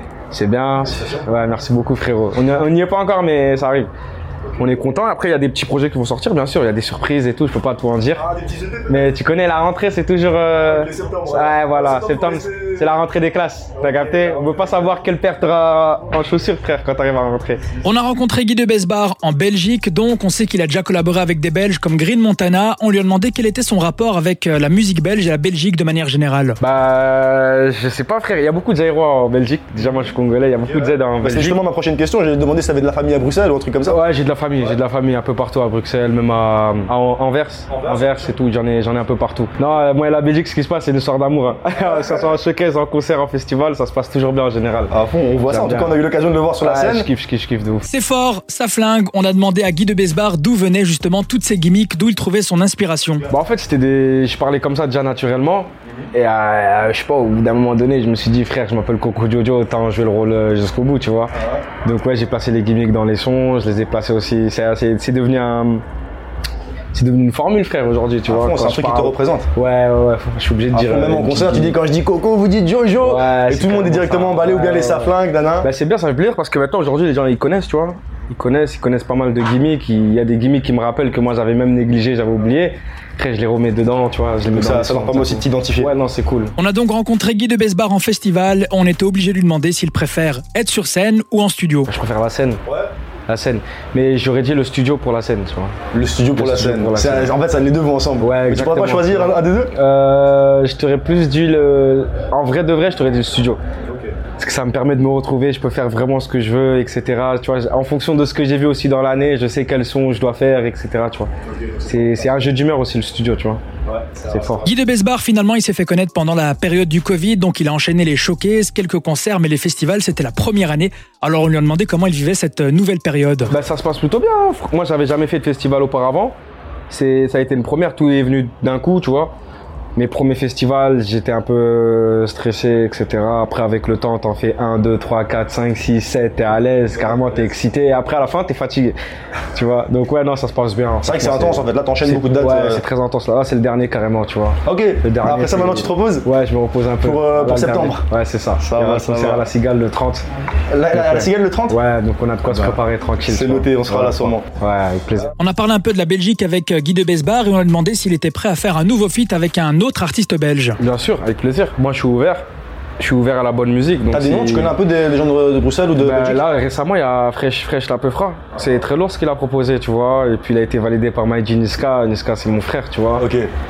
C'est bien. Ouais, merci beaucoup frérot. On y- on n'y est pas encore mais ça arrive. On est content. Après, il y a des petits projets qui vont sortir, bien sûr. Il y a des surprises et tout. Je peux pas tout en dire. Ah, des petits EP peut-être Mais tu connais la rentrée, c'est toujours. euh, Le septembre, Ouais, voilà. Le Septembre, pour laisser- c'est la rentrée des classes. T'as capté On peut pas savoir quelle paire t'auras en chaussures, frère, quand t'arrives à rentrer. On a rencontré Guy de Besbar en Belgique, donc on sait qu'il a déjà collaboré avec des Belges comme Green Montana. On lui a demandé quel était son rapport avec euh, la musique belge et la Belgique de manière générale. Bah, je sais pas, frère. Il y a beaucoup de Zaïrois en Belgique. Déjà, moi, je suis congolais. Il y a beaucoup de Z en Bah, c'est Belgique. justement ma prochaine question, j'ai demandé si t'avais de la famille à Bruxelles ou un truc comme ça. Ouais, j'ai de la famille, j'ai de la famille un peu partout à Bruxelles, même à, à An- Anvers, Anvers. Anvers et tout, j'en ai, j'en ai un peu partout. Non, euh, moi et la Belgique, ce qui se passe, c'est une histoire d'amour. hein. ça soit en showcase, en concert, en festival, ça se passe toujours bien en général. À fond, on voit ça, en tout J'aime cas on a eu l'occasion de le voir Ah. sur la Ouais, Je scène. kiffe, je kiffe, je kiffe de ouf. C'est fort, ça flingue. On a demandé à Guy de Besbar d'où venaient justement toutes ces gimmicks, d'où il trouvait son inspiration. Bah, en fait, c'était des. Je parlais comme ça déjà naturellement. Mhm. Et euh, je sais pas, au bout d'un moment donné, je me suis dit, frère, je m'appelle Coco Jojo, autant jouer le rôle euh, jusqu'au bout, tu vois. Ah Donc, ouais, j'ai placé les gimmicks dans les sons, je les ai placés aussi. C'est euh, c'est- c'est devenu un. C'est devenu une formule, frère, aujourd'hui, tu À vois. fond, c'est quand un je truc qui te parle. représente. Ouais, ouais, ouais, faut- je suis obligé de À dire. fond, euh, Ah, même en Guigui. concert, tu dis quand je dis Coco, vous dites Jojo Ouais, Et c'est tout le monde est carrément directement ça. emballé ou bien Ouais, les ouais. saflingues, nana. Bah, c'est bien, ça fait plaisir parce que maintenant, aujourd'hui, les gens ils connaissent, tu vois. Ils connaissent, ils connaissent pas mal de gimmicks. Il y a des gimmicks qui me rappellent que moi j'avais même négligé, j'avais oublié. Après, je les remets dedans, tu vois. Je les mets Donc dans ça, le ça son, leur permet aussi de t'identifier. Ouais, non, c'est cool. On a donc rencontré Guy de Besbar en festival. On était obligé de lui demander s'il préfère être sur scène ou en studio. Je préfère la scène, Ouais. la scène. Mais j'aurais dit le studio pour la scène, tu vois. Le studio pour Le la studio scène. pour la C'est- scène. En fait, ça les deux vont ensemble. Ouais, Mais tu pourrais exactement. pas choisir un, un des deux Euh, je t'aurais plus dit le. En vrai de vrai, je t'aurais dit le studio. Parce que ça me permet de me retrouver, je peux faire vraiment ce que je veux, etc. Tu vois, en fonction de ce que j'ai vu aussi dans l'année, je sais quels sons je dois faire, etc. Tu vois. C'est c'est un jeu d'humeur aussi le studio, tu vois. C'est fort. Guy de Besbar, finalement, il s'est fait connaître pendant la période du Covid, donc il a enchaîné les showcases, quelques concerts, mais les festivals, c'était la première année. Alors on lui a demandé comment il vivait cette euh, nouvelle période. Bah, ça se passe plutôt bien. hein. Fr- Moi, j'avais jamais fait de festival auparavant. C'est, ça a été une première. Tout est venu d'un coup, tu vois. Mes premiers festivals, j'étais un peu euh, stressé, etc. Après, avec le temps, t'en fais 1, 2, 3, 4, 5, 6, 7, t'es à l'aise, carrément, t'es excité. Et après, à la fin, t'es fatigué. Tu vois. Donc, ouais, non, ça se passe bien. C'est vrai que c'est intense en fait, là t'enchaînes C'est- beaucoup de dates. Ouais, euh. c'est très intense. Là, Là, c'est le dernier carrément, tu vois. Ok, Le dernier, après ça c'est- maintenant tu te reposes Ouais, je me repose un peu. Pour, euh, pour Là, le septembre. dernier. Ouais, c'est ça. Ça Il y va, aura le ça concert va. à la cigale le 30. La, la- la Ouais. cigale le 30 Ouais, donc on a de quoi se Bah, préparer tranquille. C'est tu vois. noté, on sera là sûrement. Ouais, avec plaisir. On a parlé un peu de la Belgique avec euh, Guy de Besbar et on lui a demandé s'il était prêt à faire un nouveau feat avec un autre artiste belge. Bien sûr, avec plaisir. Moi, je suis ouvert. Je suis ouvert à la bonne musique. donc T'as des si- noms Tu connais un peu des, des gens de, de Bruxelles ou de Bah, Belgique Là, récemment, il y a Fresh Fresh la Peufra. C'est très lourd ce qu'il a proposé, tu vois. Et puis, il a été validé par Maïdi Niska. Niska, c'est mon frère, tu vois. Ok.